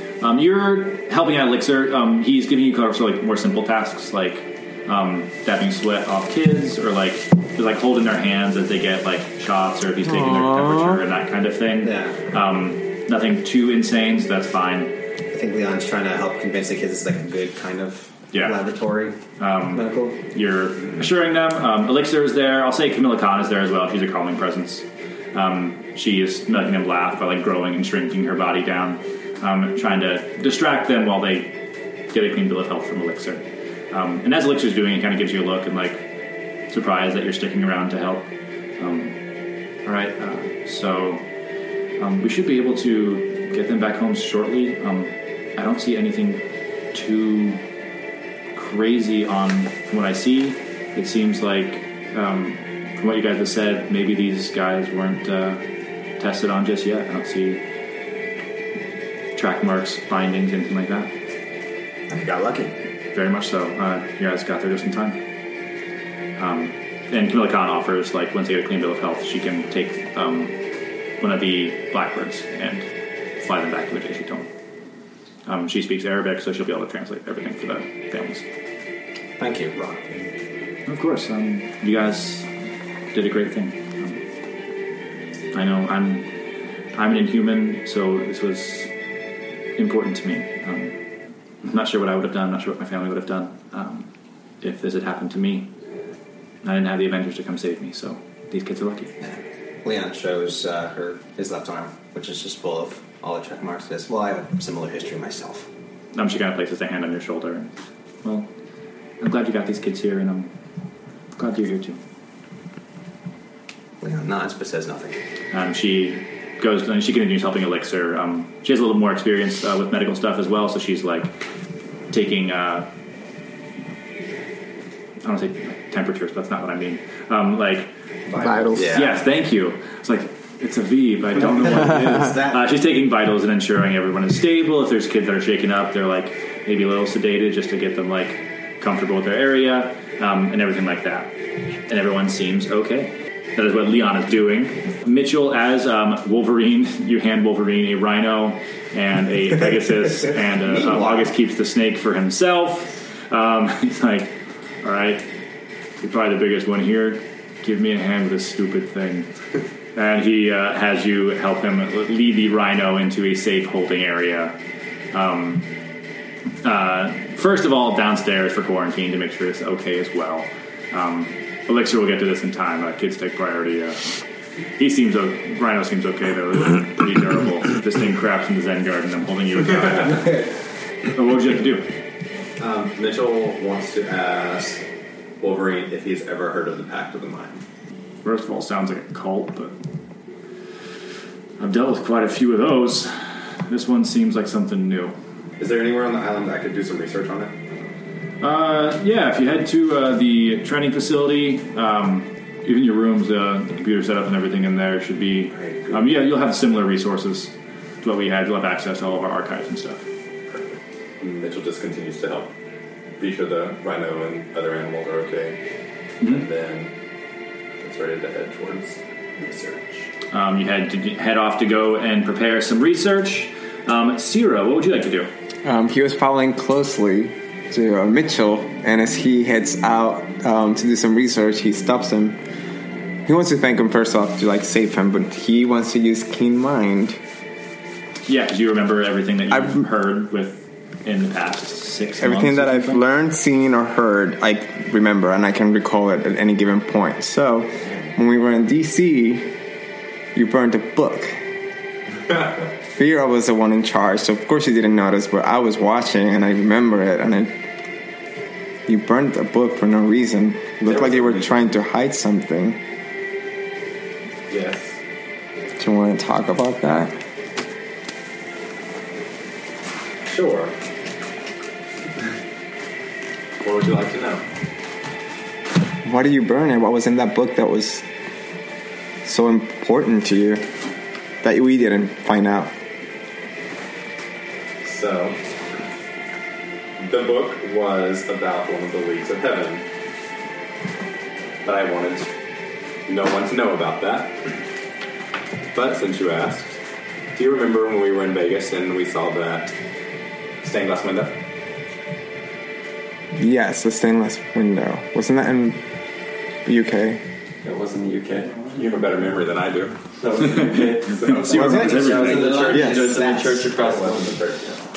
Um, you're helping out Elixir. Um, he's giving you kind of sort of, like more simple tasks, like um, dapping sweat off kids, or like like holding their hands as they get like shots, or if he's taking Aw. their temperature and that kind of thing. Yeah. Um, nothing too insane, so that's fine. I think Leon's trying to help convince the kids it's like a good kind of yeah. laboratory. Um, Medical. You're assuring them. Um, Elixir is there. I'll say Camilla Khan is there as well. She's a calming presence. Um, she is making them laugh by like growing and shrinking her body down, um, trying to distract them while they get a clean bill of health from Elixir. Um, and as Elixir's doing, it kind of gives you a look and like surprise that you're sticking around to help. Um, all right, uh, so um, we should be able to get them back home shortly. Um, I don't see anything too crazy on what I see. It seems like, um, from what you guys have said, maybe these guys weren't uh, tested on just yet. I don't see track marks, bindings, anything like that. I got lucky. Very much so. Uh, you guys got there just in time. Um, and Camilla Khan offers, like, once they get a clean bill of health, she can take um, one of the blackbirds and fly them back to the Jeshi Tome. Um, she speaks Arabic, so she'll be able to translate everything for the families. Thank you, Ron. Of course, um, you guys did a great thing. Um, I know I'm I'm an inhuman, so this was important to me. Um, I'm not sure what I would have done. I'm not sure what my family would have done um, if this had happened to me. I didn't have the Avengers to come save me, so these kids are lucky. Leon shows uh, her his left arm, which is just full of all the check marks. Says, "Well, I have a similar history myself." Um, she kind of places a hand on your shoulder. And, well, I'm glad you got these kids here, and I'm glad you're here too. Leon nods but says nothing. Um, she goes and she continues helping Elixir. Um, she has a little more experience uh, with medical stuff as well, so she's like taking uh, I don't say temperatures, but that's not what I mean. Um, like Vitals. Yeah. Yes, thank you. It's like it's a V, but I don't know what it is. uh, she's taking vitals and ensuring everyone is stable. If there's kids that are shaken up, they're like maybe a little sedated just to get them like comfortable with their area um, and everything like that. And everyone seems okay. That is what Leon is doing. Mitchell as um, Wolverine. You hand Wolverine a rhino and a Pegasus, and uh, um, August keeps the snake for himself. Um, he's like, "All right, you're probably the biggest one here. Give me a hand with this stupid thing." And he uh, has you help him lead the rhino into a safe holding area. Um, uh, first of all, downstairs for quarantine to make sure it's okay as well. Um, Elixir will get to this in time. Uh, kids take priority. Uh, he seems okay. Rhino seems okay though. It's pretty durable. This thing craps in the Zen garden. I'm holding you accountable. So what would you like to do? Um, Mitchell wants to ask Wolverine if he's ever heard of the Pact of the Mind. First of all, sounds like a cult, but I've dealt with quite a few of those. This one seems like something new. Is there anywhere on the island I could do some research on it? Uh, yeah, if you head to uh, the training facility, um, even your rooms, uh, the computer setup and everything in there should be. Um, yeah, you'll have similar resources to what we had. You'll have access to all of our archives and stuff. Mitchell just continues to help be sure the rhino and other animals are okay. And then it's ready to head towards research. Um, you head to, head off to go and prepare some research. Um, Ciro, what would you like to do? Um, he was following closely to uh, Mitchell, and as he heads out um, to do some research, he stops him. He wants to thank him first off to like save him, but he wants to use clean mind. Yeah, because you remember everything that you've heard with in the past six. months Everything that or I've something. learned, seen, or heard, I remember, and I can recall it at any given point. So, when we were in DC, you burned a book. Fira was the one in charge, so of course you didn't notice, but I was watching and I remember it, and I, you burned a book for no reason. It looked like you were trying to hide something. Yes. Do you want to talk about that? Sure. what would you like to know? Why did you burn it? What was in that book that was so important to you that we didn't find out? So, the book was about one of the leagues of heaven, but I wanted no one to know about that. But since you asked, do you remember when we were in Vegas and we saw that stained glass window? Yes, the stainless window. Wasn't that in the UK? It was in the UK. You have a better memory than I do. That was in the UK. So, She remembers Yeah, it was in the everything. church. Yes. It was in the That's- church across the church.